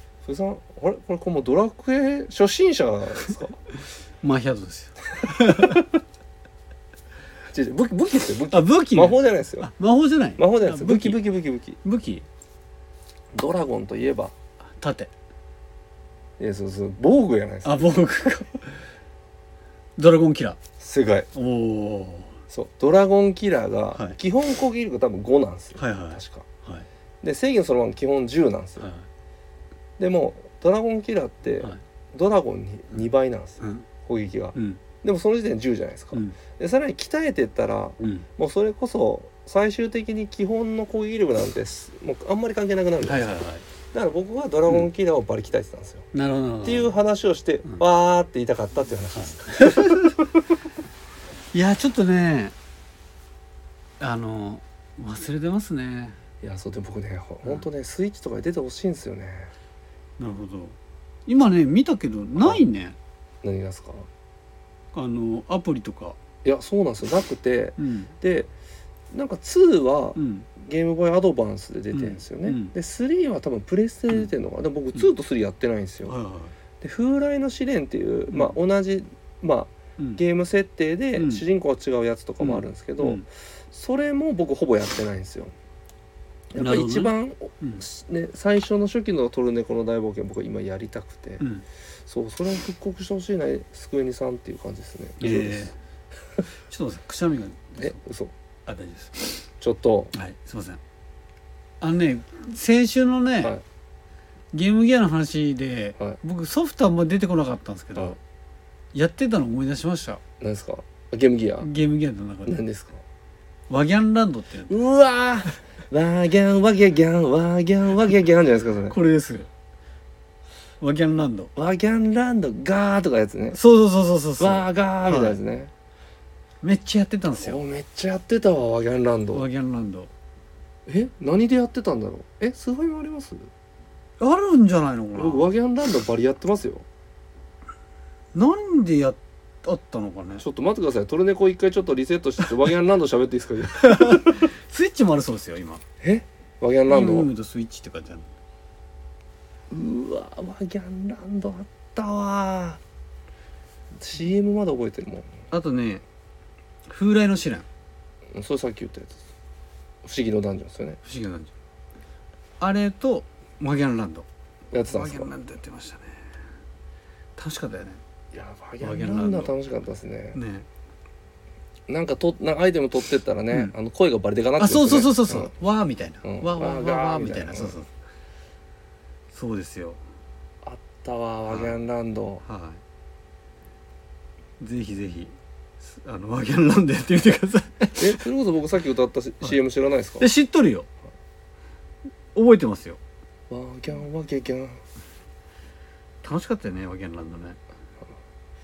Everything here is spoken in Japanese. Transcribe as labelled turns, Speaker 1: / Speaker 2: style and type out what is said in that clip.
Speaker 1: それさんあれこれこれもうドラクエ初心者ですか
Speaker 2: マヒャドですよ
Speaker 1: 違う違う武器武器ですよ武器
Speaker 2: あ武器ね
Speaker 1: 魔法じゃないですよ
Speaker 2: あ魔法じゃない
Speaker 1: 魔法じゃないです
Speaker 2: あ
Speaker 1: よ
Speaker 2: 武
Speaker 1: 武
Speaker 2: 器
Speaker 1: 器武器武器武器
Speaker 2: 武器
Speaker 1: ドラゴンといえば
Speaker 2: 盾
Speaker 1: いやそうそう防具じゃないですか
Speaker 2: あ防具かドラゴンキラ
Speaker 1: 世界
Speaker 2: ーおお
Speaker 1: そうドラゴンキラー
Speaker 2: は
Speaker 1: が
Speaker 2: い
Speaker 1: 基本攻撃力多分5なんですよ、
Speaker 2: はいはいはい
Speaker 1: 確か
Speaker 2: はい
Speaker 1: で制御そのまま基本10なんですよ、
Speaker 2: はい
Speaker 1: でもドラゴンキラーって
Speaker 2: はい
Speaker 1: ドラゴンに2倍なんですよ
Speaker 2: うん
Speaker 1: 攻撃が
Speaker 2: うん
Speaker 1: でもその時点で10じゃないですか、
Speaker 2: うん
Speaker 1: でさらに鍛えてったら
Speaker 2: うん
Speaker 1: もうそれこそ最終的に基本の攻撃力なんてすもうあんまり関係なくなるんです、
Speaker 2: はいはいはい
Speaker 1: だから僕はドラゴンキラーをバリ鍛えてたんですよ、
Speaker 2: なるほどなるほど
Speaker 1: っていう話をして、
Speaker 2: うん
Speaker 1: わーって言いたかったっていう話です、
Speaker 2: いやちょっとねあの忘れてますね
Speaker 1: い、やそうでも僕ねほほんとねスイッチとかで出てほしいんですよね
Speaker 2: なるほど今ね見たけどないね
Speaker 1: 何がですか
Speaker 2: あのアプリとか
Speaker 1: いやそうなんですよなくて
Speaker 2: うん
Speaker 1: でなんか2は
Speaker 2: うん
Speaker 1: ゲームボーイアドバンスで出てるんですよね、
Speaker 2: うんうん
Speaker 1: で3は多分プレステで出てるのかなでも僕2と3やってないんですよ、
Speaker 2: はいはいはい
Speaker 1: で風来の試練っていう、
Speaker 2: うん
Speaker 1: まあ、同じ、まあ、
Speaker 2: うん
Speaker 1: ゲーム設定で
Speaker 2: うん
Speaker 1: 主人公は違うやつとかもあるんですけど、
Speaker 2: うん
Speaker 1: それも僕ほぼやってないんですよやっぱり一番、
Speaker 2: うん
Speaker 1: ね、最初の初期の「トルネコの大冒険」僕は今やりたくて、
Speaker 2: うん
Speaker 1: そうそれを復刻してほしいなスクエニさんっていう感じですね
Speaker 2: えー、ちょっと待ってくしゃみが
Speaker 1: え嘘
Speaker 2: あ大丈夫です
Speaker 1: ちょっと
Speaker 2: はい、すいません。あのね、先週のね、
Speaker 1: はい
Speaker 2: ゲームギアの話で、
Speaker 1: はい
Speaker 2: 僕ソフトあんま出てこなかったんですけど、
Speaker 1: あ
Speaker 2: やってたの思い出しました。
Speaker 1: 何ですかゲームギア
Speaker 2: ゲームギアの中で、
Speaker 1: 何ですか
Speaker 2: ワギャンランドっていうの
Speaker 1: うわーワーギャンワギャギャンワーギャンワギャギャンじゃないですかそれ
Speaker 2: これです。ワギャンランド。
Speaker 1: ワギャンランドガーとかやつね
Speaker 2: そうそうそうそうそうそう。
Speaker 1: ワーガーみたいなやつね、
Speaker 2: めっちゃやってたんですよ。
Speaker 1: そうめっちゃやってたわワギャンランド
Speaker 2: ワギャンランド。
Speaker 1: え何でやってたんだろうえスーファミもあります
Speaker 2: あるんじゃないの
Speaker 1: 僕
Speaker 2: か
Speaker 1: ワギャンランドバリやってますよ
Speaker 2: な。なんでやっあったのかね
Speaker 1: ち。ょっと待ってくださいトルネコ一回ちょっとリセットしてワギャンランド喋っていいですか
Speaker 2: スイッチもあるそうですよ今。
Speaker 1: えワギャンランド、
Speaker 2: ムームとスイッチって書いてある。
Speaker 1: うわワギャンランドあったわ CM まだ覚えてるもん
Speaker 2: あとね、風来の試練。
Speaker 1: うんそれさっき言ったやつです不思議のダンジョンですよね
Speaker 2: 不思議な感じあれとマギャンランド
Speaker 1: やってたん
Speaker 2: マ
Speaker 1: で
Speaker 2: ギ
Speaker 1: す
Speaker 2: ャ
Speaker 1: か
Speaker 2: ンランドやってましたね楽しかったよね
Speaker 1: いやワギャンランドは楽しかったですね
Speaker 2: ね
Speaker 1: なんかとなんかアイテム取ってったらね、
Speaker 2: う
Speaker 1: あの声がバリでかなって
Speaker 2: あそうそうそうそう
Speaker 1: く
Speaker 2: そ
Speaker 1: る
Speaker 2: う
Speaker 1: んですよね、
Speaker 2: わーみたいな、
Speaker 1: うん
Speaker 2: わーわーわ
Speaker 1: わー
Speaker 2: ーわー
Speaker 1: がー
Speaker 2: みたいな
Speaker 1: みたい
Speaker 2: そう
Speaker 1: な
Speaker 2: そうそうですよ
Speaker 1: うんあったわワギャンランド
Speaker 2: はいぜひぜひすあのマギャンランドやってみてください
Speaker 1: えそれこそ僕さっき歌ったし CM 知らないですか
Speaker 2: で知っとるよ覚えてますよ
Speaker 1: ワギャンワギャギャンあ
Speaker 2: 楽しかったよねマギャンランドね